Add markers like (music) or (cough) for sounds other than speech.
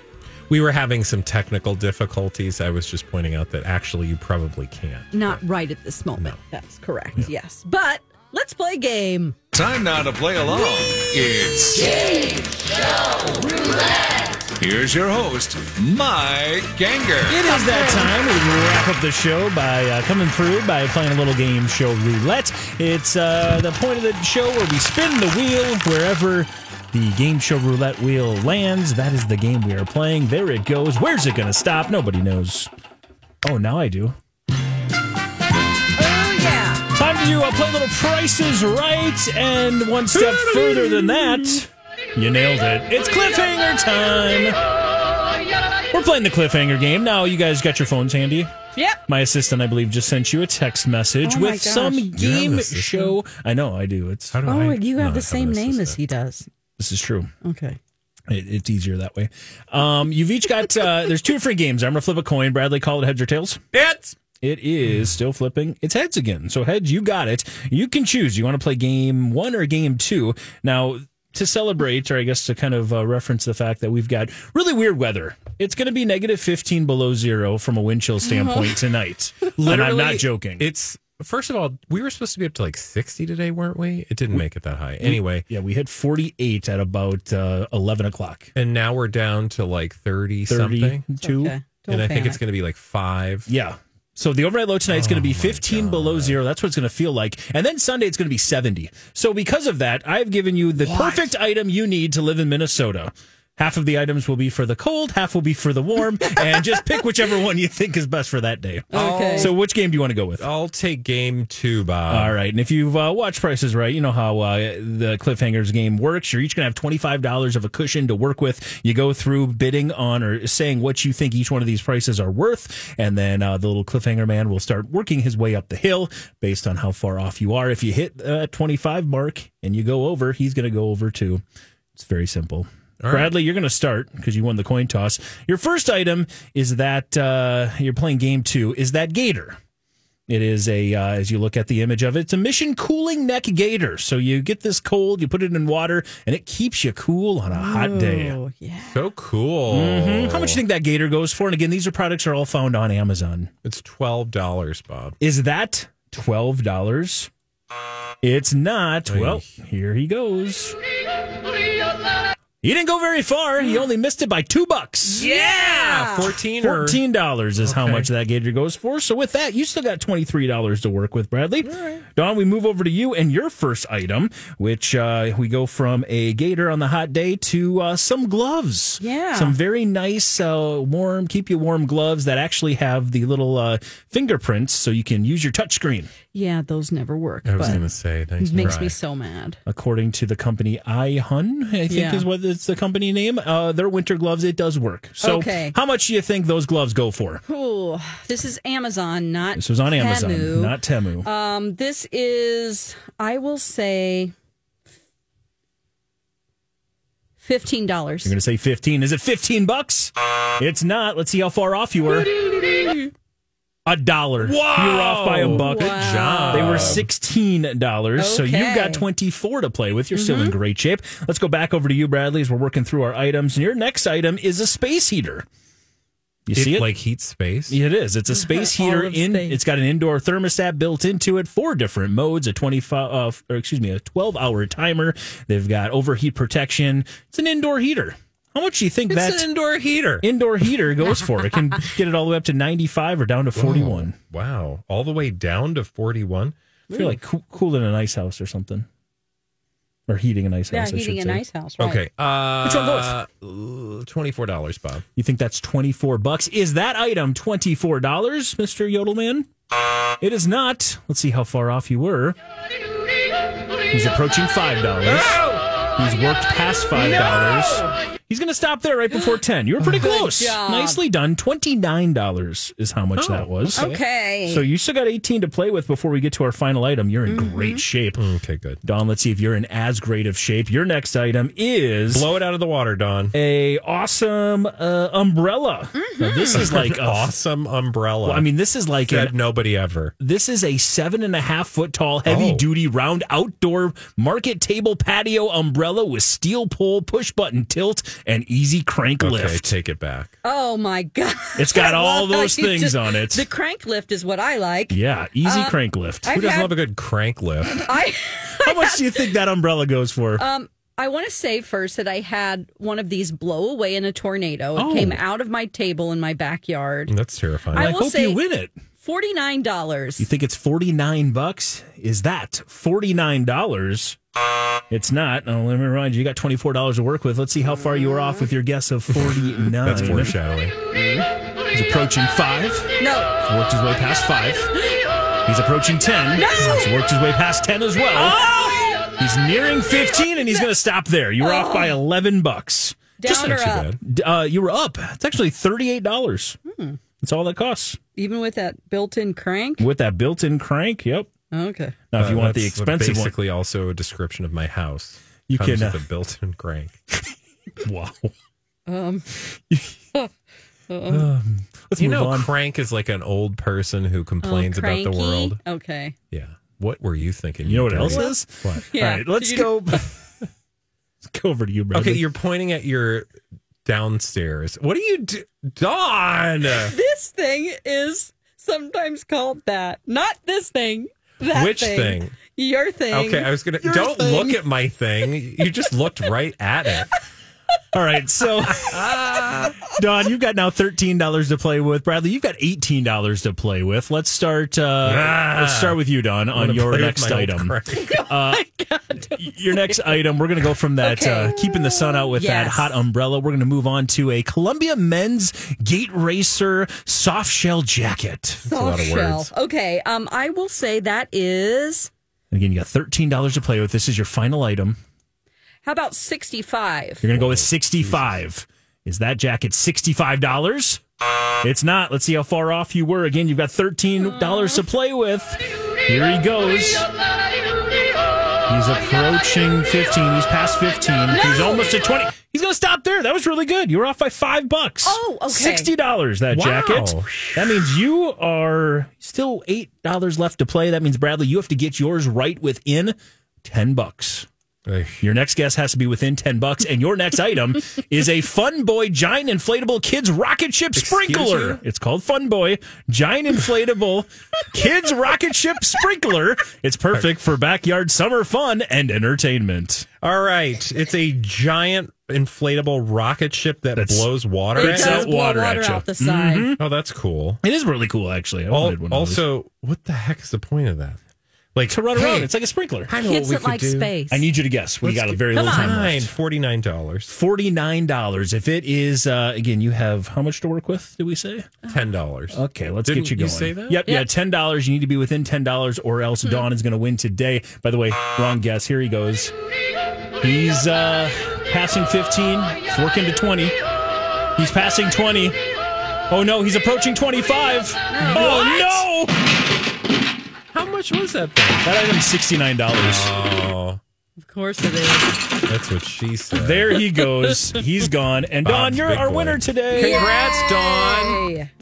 We were having some technical difficulties. I was just pointing out that actually you probably can't. Not right at this moment. That's correct. Yes. But let's play a game. Time now to play along. It's Here's your host, Mike Ganger. It is that time. We wrap up the show by uh, coming through by playing a little game show roulette. It's uh, the point of the show where we spin the wheel wherever the game show roulette wheel lands. That is the game we are playing. There it goes. Where's it going to stop? Nobody knows. Oh, now I do. Oh, yeah. Time to uh, play a little prices right. And one step further than that, you nailed it. It's cliffhanger time. We're playing the cliffhanger game. Now, you guys got your phones handy? Yep. My assistant, I believe, just sent you a text message Oh my with gosh. some You have an game assistant? show. I know, I do. It's How do Oh, I- you have no, I the same an name as assistant. he does. this is true. Okay. It, it's easier that way. Um, you've each got uh, (laughs) there's two free games. I'm gonna flip a coin. Bradley, call it heads or tails. It's It is still flipping. It's heads again. So heads, you got it. You can choose. You want to play game one or game two. Now to celebrate, or I guess to kind of uh, reference the fact that we've got really weird weather. It's going to be negative 15 below zero from a wind chill standpoint tonight. and I'm not joking. It's first of all, we were supposed to be up to like 60 today, weren't we? It didn't make it that high. Anyway, Yeah, we hit 48 at about uh, 11 o'clock. and now we're down to like 30, something. 32. Okay. Don't and I think panic. it's going to be like five. Yeah. So the overnight low tonight is going to be 15 below zero. That's what it's going to feel like. And then Sunday it's going to be 70. So because of that, I've given you the perfect item you need to live in Minnesota. Half of the items will be for the cold, half will be for the warm, and just pick whichever one you think is best for that day. Okay. So which game do you want to go with? I'll take game two, Bob. All right. And if you've uh, watched Prices Right, you know how uh, the cliffhangers game works. You're each going to have $25 of a cushion to work with. You go through bidding on or saying what you think each one of these prices are worth. And then uh, the little cliffhanger man will start working his way up the hill based on how far off you are. If you hit uh, 25 mark and you go over, he's going to go over too. It's very simple. Bradley, you're going to start because you won the coin toss. Your first item is that uh, you're playing game two, is that gator. It is a, uh, as you look at the image of it, it's a mission cooling neck gator. So you get this cold, you put it in water, and it keeps you cool on a hot day. Oh, yeah. So cool. Mhm. How much do you think that gator goes for? And again, these are products are all found on Amazon. It's $12, Bob. Is that twelve dollars? It's not. Oy. Well, here he goes. He didn't go very far. He only missed it by two bucks. Yeah. 14 Uh, or Fourteen dollars is how Okay. much that gator goes for. So with that, you still got twenty three dollars to work with, Bradley. Don, we move over to you and your first item, which uh, we go from a gator on the hot day to uh, some gloves. Yeah. some very nice, uh, warm, keep you warm gloves that actually have the little uh, fingerprints, so you can use your touch screen. Yeah, those never work. I was but going to say, thanks. it makes try. me so mad. according to the company iHun, I think Yeah. is what it's the company name. Uh, their winter gloves, it does work. So, Okay. how much do you think those gloves go for? Cool. This is Amazon, not This was on Amazon, Temu. not Temu. um, this is I will say fifteen dollars. You're going to say 15. Is it 15 bucks? It's not. Let's see how far off you were. A dollar. Wow. You're off by a buck. Good Wow. job. They were $16. So you've Okay. Mm-hmm. got 24 to play with. You're still in great shape. Let's go back over to you, Bradley, as we're working through our items. And your next item is a space heater. You see it? Like heat space. Yeah, It is. It's a space Mm-hmm. All heater. of In space. it's got an indoor thermostat built into it. Four different modes. A twenty-five, uh, f- or excuse me, a twelve-hour timer. They've got overheat protection. It's an indoor heater. How much do you think It's that an indoor heater. indoor heater goes for? (laughs) It can get it all the way up to ninety-five or down to forty-one. Wow. All the way down to 41. I feel like coo- cooling an ice house or something, or heating an ice Yeah, house. I heating should a say. nice house, right? Okay. Uh, Which one goes? goes? $24, Bob. You think that's twenty-four bucks? Is that item twenty-four dollars, Mister Yodelman? It is not. Let's see how far off you were. He's approaching five dollars. He's worked past five dollars. He's going to stop there right before ten. You were Oh pretty close. job. Nicely done. Twenty nine dollars is how Oh, much that was. Okay. So you still got eighteen to play with before we get to our final item. You're in Mm-hmm. great shape, Okay, good. Don. Let's see if you're in as great of shape. Your next item is Blow it out of the water, Don. a awesome uh, umbrella. Now, (laughs) this is like a, Mm-hmm. (laughs) awesome umbrella. Well, I mean, this is like an Said nobody ever. This is a seven and a half foot tall, heavy Oh. duty, round outdoor market table patio umbrella with steel pole, push button tilt, and easy crank Okay, lift. take it back. Oh my god. It's got (laughs) I all love those how you things just- on it. The crank lift is what I like. yeah, easy crank lift. I've Who doesn't had- love a good crank lift? I How much do you think that umbrella goes for? um I want to say first that I had one of these blow away in a tornado. It Oh. came out of my table in my backyard. That's terrifying. I I will hope say- you win it. Forty nine dollars. You think it's forty nine bucks? Is that forty nine dollars? It's not. Oh, let me remind you, you got twenty four dollars to work with. Let's see how far you were off with your guess of forty nine. That's foreshadowing. He's approaching five. No. He's worked his way past five. He's approaching 10. He's worked his way past 10 as well. Oh! He's nearing 15 and he's going to stop there. You were off by 11 bucks. Down or Not too up. bad. D- Uh, you were up. It's actually $38. Hmm. That's all that costs. Even with that built in crank? With that built in crank, yep. Okay. Now, if you Uh, want the that's expensive one. basically also a description of my house. You Comes can, uh, with a built-in crank. Wow. (laughs) Um Um, Let's You move know, on. crank is like an old person who complains oh, about the cranky. world. Okay. Yeah. What were you thinking? you know what else dirty- is? What? Yeah. All right, let's You- go. (laughs) let's go over to you, Bradley. Okay, you're pointing at your downstairs. What are you do- Don? This thing is sometimes called that. Not this thing. That Which thing? thing? Your thing. Okay, (laughs) I was gonna. Your don't thing. look at my thing. You just looked right at it. All (laughs) right, so Don, you've got now thirteen dollars to play with. Bradley, you've got eighteen dollars to play with. Let's start. Uh, Ah. let's start with you, Don, I'm (laughs) on gonna your play with next my old item. crack. (laughs) Your next item, we're going to go from that Okay. uh, keeping the sun out with that Yes. hot umbrella. We're going to move on to a Columbia men's gate racer soft shell jacket. a lot of Soft shell. words. Okay, um, I will say that is And again, you got thirteen dollars to play with. This is your final item. how about sixty-five? You're going to go with sixty-five. Is that jacket sixty-five dollars? It's not. Let's see how far off you were. Again, you've got thirteen dollars to play with. Here he goes. He's approaching 15. He's past 15. He's almost at 20. He's going to stop there. That was really good. You were off by five bucks. Oh, okay. $60 that Wow. jacket. That means you are still $8 left to play. That means, Bradley, you have to get yours right within 10 bucks. Ugh. Your next guess has to be within 10 bucks. And your (laughs) next item is a Fun Boy Giant Inflatable Kids Rocket Ship Sprinkler. you? It's called Fun Boy Giant Inflatable Kids Rocket Ship Sprinkler. It's perfect for backyard summer fun and entertainment. All right, it's a giant inflatable rocket ship that That's- blows water. It at does you? out blow water water, at ya. out the side. Oh, that's cool. It is really cool, actually. I Al- wanted one of those. also, what the heck is the point of that? Like to run around. hey, It's like a sprinkler. I know Hits what we it could like do. space. I need you to guess. We got a very come little time Fine, left. forty nine dollars, $49. If it is, uh, again, you have how much to work with, did we say? ten dollars. Okay, let's Didn't get you you going. say that? Yep, yeah, Yep. ten dollars. You need to be within ten dollars, or else Dawn is going to win today. By the way, wrong guess. Here he goes. He's uh, passing fifteen. He's working to twenty. He's passing twenty. Oh no, he's approaching twenty-five. Oh no, How much was that? Thing? that item's sixty-nine dollars. Oh, Of course it is. that's what she said. There he goes. He's gone. And Dawn, Bob's you're big our boy. winner today. Congrats, Dawn.